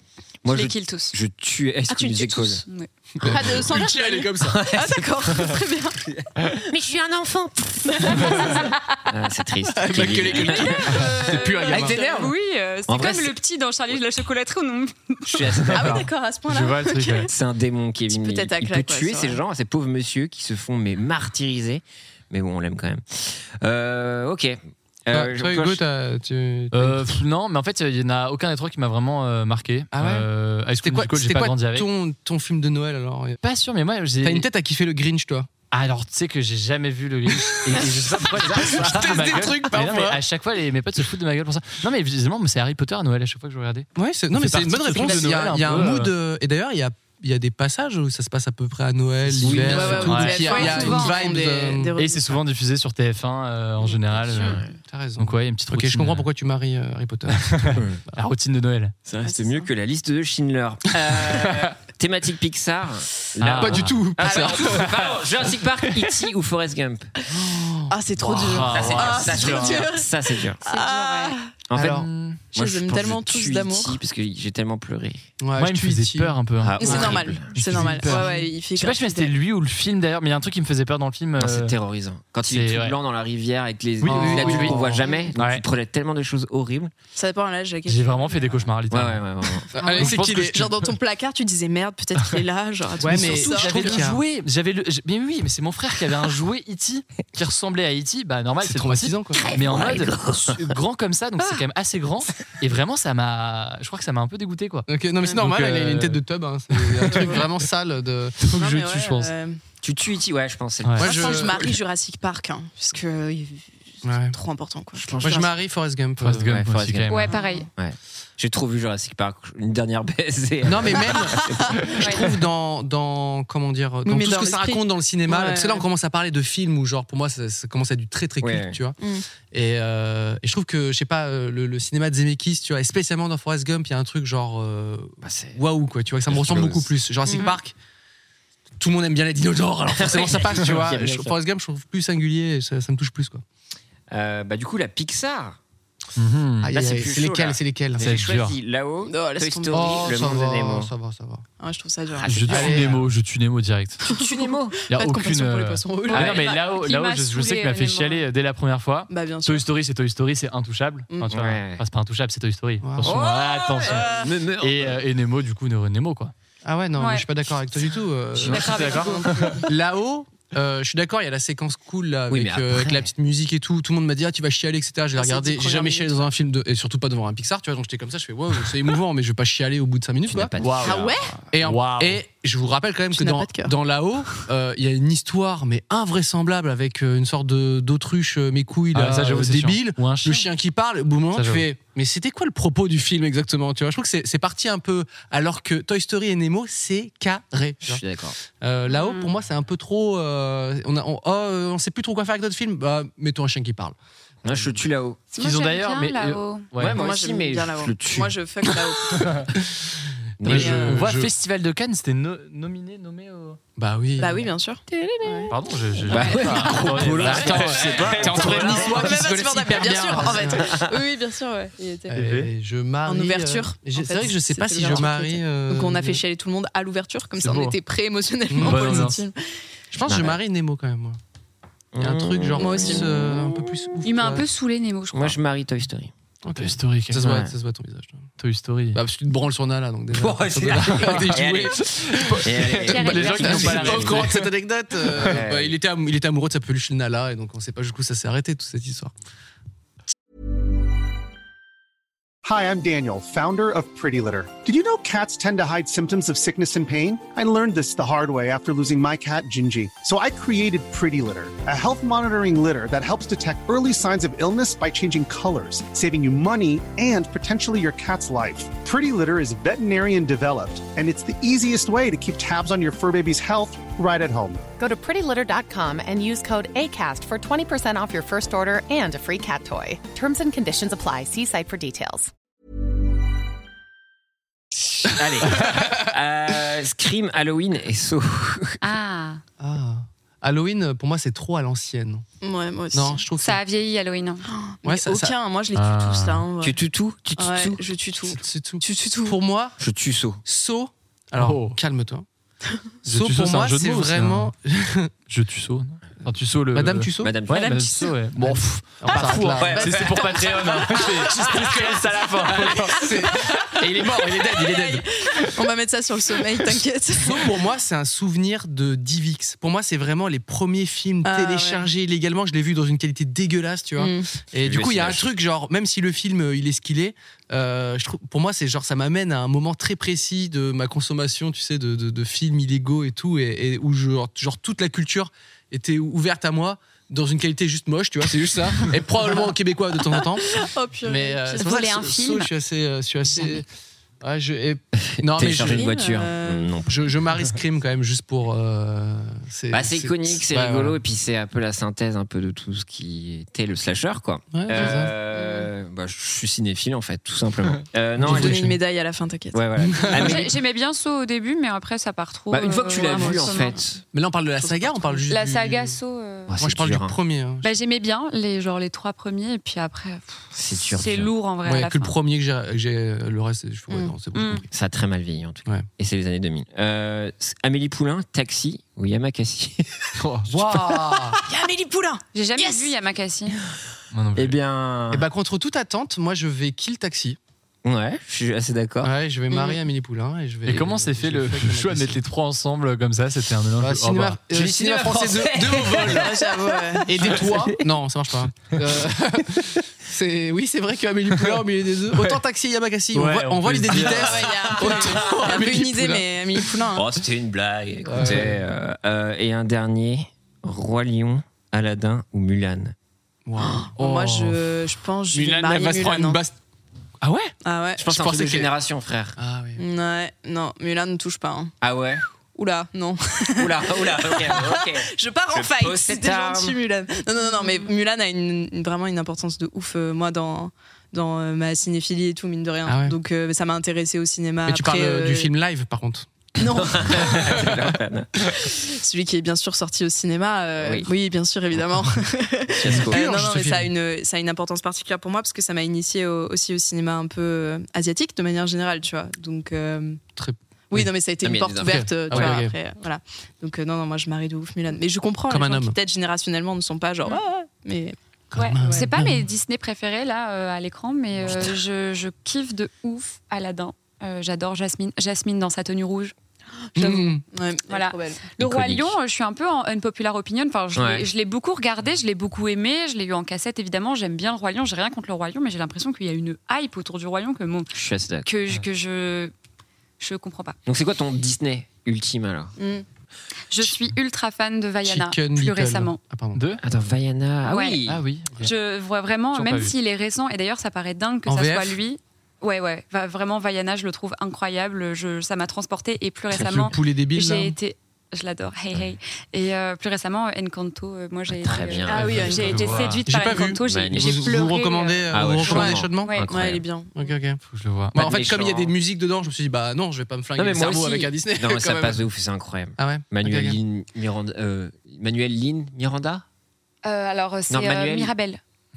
Moi je je, les kill tous. je tue High School Ah, tu le tues Musical. tous. Ouais. Ouais. Ah, de Sandra, Tiens, elle est comme ça. Ah, d'accord, très bien. Mais je suis un enfant. ah, c'est triste. Elle m'a gueulé comme ça. C'est pur, Avec tes nerfs Oui, euh, c'est En comme vrai, c'est- le petit dans Charlie de la chocolaterie. on- Je suis assez Ah, oui, d'accord. d'accord, à ce point-là. Je vois le truc. Ok. ouais. C'est un démon Kevin. Petit Il, peu tête à il peut claque, ouais, tuer c'est ces vrai. gens, ces pauvres messieurs qui se font mais martyriser. Mais bon, on l'aime quand même. Euh, ok. Euh, Ah, Toi, je- toi, toi, Hugo, je- t'as- tu. Euh, pff, non, mais en fait, il y en a aucun des trois qui m'a vraiment euh, marqué. Ah ouais Euh, High School C'était quoi, Musical, j'ai c'était pas quoi grandi avec. ton, ton film de Noël alors Pas sûr, mais moi, j'ai. T'as une tête à kiffer le Grinch, toi Ah, Alors, tu sais que j'ai jamais vu le Grinch. Et, et je sais pas pourquoi. ça- ça se fout de teste ma des gueule. trucs Mais non, mais parfois. à chaque fois, les, mes potes se foutent de ma gueule pour ça. Non, mais visiblement, c'est Harry Potter à Noël à chaque fois que je regardais. Ouais, c'est- non, Ça mais fait c'est une bonne partie de réponse. ce Il y a, film de il y a Noël, un un mood. peu, euh, Et d'ailleurs, il y a, il y a des passages où ça se passe à peu près à Noël, Oui, l'hiver, ouais, et ouais, tout. ouais. donc il y a, il y a Ouais, souvent, une ils vibe. font de- des- Et c'est souvent diffusé sur TF1 euh, en général. sûr. euh. T'as raison. Donc, ouais, il y a une petite Ok, routine. je comprends pourquoi tu maries euh, Harry Potter. La routine de Noël. Ça reste Ah, c'est mieux ça. que la liste de Schindler. Euh, thématique Pixar. Là- euh, Pas du tout. Ah, Alors, pardon, Jurassic Park, E.T. ou Forrest Gump. Ah, c'est trop Wow. dur. Ah, Ça, c'est dur. Ah, ça, c'est c'est trop dur. dur. Ça, c'est dur. C'est Ah. dur, ouais. En fait, Alors, hmm. Je les aime pense que tellement je tous tue d'amour. E.T. parce que j'ai tellement pleuré. ouais, Moi, il je me suis faisait ici. peur un peu. hein. Ah, Mais C'est horrible. normal, Il c'est faisait normal. Ouais, peur. ouais, il fait Je sais pas si c'était lui ou le film d'ailleurs, mais il y a un truc qui me faisait peur dans le film. Ah, euh, c'est terrorisant. Quand il est, c'est- tout ouais. blanc dans la rivière avec les Oui, les oui, oui, adultes oui. qu'on voit jamais, donc Ouais. tu te relèves tellement de choses horribles. Ça dépend à l'âge. à quel- J'ai vraiment fait des cauchemars Ouais, ouais, littéralement. ouais. vraiment. Allez, Je c'est pense qu'il que est. Genre dans ton placard, tu disais merde, peut-être qu'il est là. Genre, Ouais, tu me mais sors ça. j'avais j'avais trouve le qu'il y a- jouet, j'avais le, j- mais oui, mais c'est mon frère qui avait un jouet E.T. qui ressemblait à E.T. Bah normal, C'est c'est traumatisant. traumatisant, quoi. mais en mode su- grand comme ça, donc c'est quand même assez grand. Et vraiment, ça m'a, je crois que ça m'a un peu dégoûté quoi. Ok, non, mais c'est Donc, normal, euh, elle a une tête de tub. hein, C'est un truc vraiment sale. De... Faut que Non, je mais tue, ouais, je pense. euh, Tu tues E.T., ouais, je pense. c'est- Ouais. Moi, Moi, je je- pense que je marie Jurassic Park, hein, parce que euh, c'est Ouais. trop important. Quoi. Moi, je marie Forrest Gump. Forrest euh, Gump, ouais, moi aussi, Forrest quand même. Ouais, pareil. J'ai trop vu Jurassic Park, une dernière baisse. et- Non, mais même, je Ouais. trouve dans, dans comment dire, dans mais tout dans ce que ça l'esprit. raconte dans le cinéma, Ouais, parce que là on ouais. commence à parler de films où genre pour moi ça, ça commence à être du très très Ouais, culte, ouais. tu vois. Mm. Et, euh, et je trouve que je sais pas euh, le, le cinéma de Zemeckis, tu vois, et spécialement dans Forrest Gump, il y a un truc genre euh, Bah, c'est- waouh quoi, tu vois, que ça me Quelque ressemble chose. beaucoup plus. Jurassic Mhm. Park, tout le monde aime bien les dinosaures, alors forcément ça passe, tu vois. J'aime bien Je- ça. Forrest Gump, je trouve plus singulier, et ça, ça me touche plus quoi. Euh, bah, du coup, la Pixar. Mhm. Aïe, Là, aïe, c'est aïe, plus c'est chaud, lesquels, là. c'est lesquels. Ah, C'est J'ai dur. choisi là-haut, Non, laisse Toy tomber. Story, Oh, Le ça Monde de va, Nemo. ça va, ça va. Ouais, je trouve ça dur. Ah, Je tue Allez, Nemo, je tue Nemo direct. Tu tues Nemo Il y a Pas de aucune. compassion pour les euh, poissons. Ah, Ouais. non, mais là-haut, Qui là-haut, m'a je, je saoulé, sais qu'il m'a fait Nemo. chialer euh, dès la première fois. Bah bien sûr. Toy Story, c'est Toy Story, c'est intouchable. Mm. Enfin, tu vois, Ouais. enfin, c'est pas intouchable, c'est Toy Story. Ouais. Attention, Oh, attention. Me meurs. Et, euh, et Nemo, du coup, Nemo quoi. Ah ouais, non, Ouais. mais je suis pas d'accord avec toi du tout. euh, Je suis d'accord t'es avec d'accord vous. Là-haut, euh, je suis d'accord, il y a la séquence cool là, Oui, avec, mais euh, après- avec la petite musique et tout. Tout le monde m'a dit, ah, tu vas chialer, etc. Je l'ai Ah, c'est regardé. dix J'ai jamais premières chialé dans un film, de, et surtout pas devant un Pixar, tu vois. Donc j'étais comme ça, je fais, wow, c'est émouvant, mais je vais pas chialer au bout de 5 minutes, Tu quoi. n'as pas de- Ah ouais Et, en- Waouh. et je vous rappelle quand même Tu que n'as dans, pas de cœur. dans là-haut, euh, il y a une histoire, mais invraisemblable, avec euh, une sorte de- d'autruche, euh, mes couilles, Ah, là, ça, j'avoue, euh, c'est débile. chiant. Ou un chien. Le chien qui parle, au bout d'un moment, Ça, tu j'avoue. fais, mais c'était quoi le propos du film exactement Tu vois, je trouve que c'est- c'est parti un peu, alors que Toy Story et Nemo, c'est carré. tu Je vois. suis d'accord. Euh, Là-haut, Mm. pour moi, c'est un peu trop. euh, on, a, on, oh, euh, on sait plus trop quoi faire avec d'autres films. Bah, mettons un chien qui parle. Moi, je tue là-haut. qu'ils ont Moi, j'aime d'ailleurs, bien mais, euh, là-haut. Ouais. Ouais, moi aussi, j'aime mais bien je là-haut. le tue. Moi, je fuck là-haut. Mais Ouais, je- on voit Euh, je- Festival de Cannes, c'était no- nominé, nommé au. Bah oui. bah oui, bien sûr. Ouais. Pardon, je. je... Bah, Ah, attendez, bah, Attends, je sais pas. T'es entouré de niçois qui Même se à connaissent Superdame, hyper bien. Bah, bien sûr, en fait. Oui, oui, bien sûr, ouais. Il était- Euh, je marie. En ouverture, euh, j'ai- en c'est fait, vrai que je sais pas c'était si je l'ouverture qui marie. était. euh, Donc on a fait chialer tout le monde à l'ouverture, comme C'est ça beau. on était pré-émotionnellement Mmh. pour Bonne les ambiance. films. Je pense que je marie Nemo quand même. moi. Il y a un truc genre Moi plus, Mmh. aussi. euh, un peu plus. ouf, Il m'a un quoi. peu saoulé, Nemo, je crois. Moi, je marie Toy Story. Un peu historique. Ça se voit, Ouais. ça se voit ton visage. toi. Toy Story. Bah, parce que tu te branles sur Nala, donc déjà. Bon, ça c'est- te donne des Et allez. jouets. Et allez. Pierre et bah, les gens Pierre. qui n'ont pas la Pas au ref. courant de cette anecdote. euh, Ouais. bah, il, était am- il était amoureux de sa peluche Nala, et donc on sait pas jusqu'où ça s'est arrêté, toute cette histoire. Hi, I'm Daniel, founder of Pretty Litter. Did you know cats tend to hide symptoms of sickness and pain? I learned this the hard way after losing my cat, Gingy. So I created Pretty Litter, a health monitoring litter that helps detect early signs of illness by changing colors, saving you money and potentially your cat's life. Pretty Litter is veterinarian developed, and it's the easiest way to keep tabs on your fur baby's health right at home. Go to prettylitter.com and use code ACAST for 20% off your first order and a free cat toy. Terms and conditions apply. See site for details. Allez. Euh, Scream, Halloween et So. Ah, Ah. Halloween, pour moi, c'est trop à l'ancienne. Ouais, moi aussi. Non, je trouve que ça a vieilli Halloween. hein. Mais ouais, ça- aucun, ça- moi je les tue Ah. tous là. hein, ouais. Tu tues tout Tu tues Ouais, tout je tue tout. c'est- c'est tout. Tu tues tout. Pour moi, Je tue So. saut. Alors, Oh. calme-toi. Je Saut tue saut, pour c'est un moi, jeu de c'est mots, c'est vraiment. Je Tussaud. non Enfin, Tussaud le. Madame Tussaud Madame Tussauds. Ouais, Madame Ah, Tussaud, ouais. Bon, pff, on s'arrête fou, là. ouais. C'est c'est pour Patreon. hein. Je fais- je fais ce que laisse à la fin. Et il est mort, il est dead, il est dead. On va mettre ça sur le sommeil, t'inquiète. Saut, pour moi, c'est un souvenir de Divix. Pour moi, c'est vraiment les premiers films Ah, téléchargés illégalement. Je l'ai vu dans une qualité dégueulasse, tu vois. Mm. Et J'ai du vu coup, aussi il y a un la chose. truc, genre, même si le film, euh, il est ce qu'il est, euh, je trouve, pour moi, c'est genre, ça m'amène à un moment très précis de ma consommation, tu sais, de, de- de films illégaux et tout, et, et où, genre, genre, toute la culture était ouverte à moi dans une qualité juste moche, tu vois, c'est juste ça. Et probablement québécois de temps en temps. Oh purée. Mais euh, J'ai c'est pour ça que volé un Saut, film. je suis assez. euh, je suis assez... Ouais, je, et- non, mais je, Télécharger une je- voiture. Euh, Non. je, je marie Scream quand même, juste pour. euh, c'est Bah, c'est c'est- iconique, c'est ouais, rigolo, et puis c'est un peu la synthèse un peu de tout ce qui était le slasher, quoi. ouais. Ouais, c'est ça. Euh, bah, je suis cinéphile, en fait, tout simplement. Euh, Je non, vais elle- donner une médaille à la fin, t'inquiète. ouais, voilà. Ah, mais- J'ai- J'aimais bien Saut au début, mais après ça part trop. bah, une fois que tu euh, l'as vraiment vu, en sombre. fait. Mais là, on parle de la saga, on parle juste. La du- saga Saut. euh, Ouais, Moi, c'est je parle dur, du hein. premier. hein. bah, j'aimais bien les, genre, les trois premiers, et puis après, pff, C'est sûr. c'est dur. lourd en vrai. à Ouais, la que le fin. premier que j'ai- que j'ai, le reste, je fais, ouais, Mm. non, c'est bon, j'ai Mm. compris. Ça a très mal vieilli, en tout cas. Ouais. Et c'est les années 2000. Euh, c- Amélie Poulain, Taxi ou Yamakasi Waouh Il y a Amélie Poulain J'ai jamais Yes vu Yamakasi. Moi non plus. Eh bien. Et bah, contre toute attente, moi, je vais kill taxi. Ouais, je suis assez d'accord. Ouais, Mm. je vais marier Amélie Poulain et je vais. Ah. Et comment s'est fait je le vais le faire choix de Taxi. mettre les trois ensemble euh, comme ça C'était un mélange. Bah, de- oh, cinéma, bah. Ah, euh, J'ai cinéma le cinéma français de, de au vol J'avoue, ouais. et des toits. Non, ça marche pas. Euh, c'est oui, c'est vrai qu'Amélie Poulain au milieu des deux. Autant Taxi Yamakasi, on Ouais, voit, on on voit peut l'idée de se dire. vitesse. Ouais, il y a un peu- Autant il y a un peu une Amélie idée, Poulain. mais Amélie Poulain. hein. Oh, c'était une blague, écoutez. Ouais. euh, euh, et un dernier Roi Lion, Aladdin ou Mulan Waouh. Moi, je, je pense que je vais Oh. Mulan, marier elle va se prendre Mulan, une hein. basse. Ah ouais Ah ouais. Je pense que Je c'est un pensais truc de que- génération, frère. Ah oui. Ouais, non, Mulan ne touche pas. hein. Ah ouais Oula, non. Oula, oula, ok, ok. Je pars en Je fight, pose c'est cette des arme. gentils Mulan. Non, non, non, non, mais Mulan a une, une- vraiment une importance de ouf, euh, moi, dans, dans euh, ma cinéphilie et tout, mine de rien. Ah ouais. Donc, euh, ça m'a intéressé au cinéma. Mais tu Après, parles euh, du euh, film live, par contre. Non. Celui qui est bien sûr sorti au cinéma. euh, Oui. oui. bien sûr, évidemment. Fiasco. Euh, Purge, non, non, ce mais film. ça a, une, ça a une importance particulière pour moi parce que ça m'a initié au- aussi au cinéma un peu euh, asiatique de manière générale, tu vois. Donc. euh, Très- Oui, oui. non, mais ça a été Ah, mais une porte ok. ouverte, euh, Ah tu ouais, vois, ok. après, euh, voilà. Donc, euh, non, non, moi, je marie de ouf Mulan. Mais je comprends, Comme les un gens qui, homme. peut-être, générationnellement, ne sont pas genre, Ah, mais Ouais. Comme un C'est pas homme. mes Disney préférés là euh, à l'écran, mais euh, je, je kiffe de ouf Aladdin. Euh, J'adore Jasmine. Jasmine dans sa tenue rouge. J'avoue. Mm. Ouais, Voilà. trop belle. Le Roi Iconique. Lion, euh, je suis un peu en unpopular opinion. Enfin, je Ouais. l'ai- je l'ai beaucoup regardé, je l'ai beaucoup aimé, je l'ai eu en cassette évidemment. J'aime bien le Roi Lion, j'ai rien contre le Roi Lion, mais j'ai l'impression qu'il y a une hype autour du Roi Lion que, mon, Je suis assez d'accord. que, je- que je. Je comprends pas. Donc, c'est quoi ton Disney ultime alors Mm. Je suis ultra fan de Vaiana Chicken plus Little. récemment. Ah, pardon. Deux Attends, Vaiana. Ah Ouais. oui Ah oui. Je vois vraiment, Toujours pas même vu. s'il est récent, et d'ailleurs ça paraît dingue que En ça VF? soit lui. Ouais, ouais, va- vraiment, Vaiana, je le trouve incroyable. Je, ça m'a transporté et plus récemment, Le poulet débile. là. j'ai été. Je l'adore, hey hey. Et euh, plus récemment, euh, Encanto, euh, moi j'ai été, Très bien. ah oui, Bah, Encanto. j'ai été Wow. séduite J'ai par pas vu. Encanto. J'ai Magnifique. j'ai vous, vous pleuré. recommandez, euh, Ah ouais, vous recommandez chaudement. chaudement Ouais. Ouais, elle est Incroyable. bien. Ok, ok. Faut que je le vois. Bah, de en fait, comme il y a méchant. des musiques dedans, je me suis dit, bah non, je vais pas me flinguer Non, mais le moi cerveau aussi. avec un Disney. Non, mais quand ça même. passe de ouf, c'est incroyable. Ah ouais Manuel Ok, ok. Lynn Miranda. euh, Manuel Lynn Miranda Euh, alors c'est euh, Manuel. Mirabelle.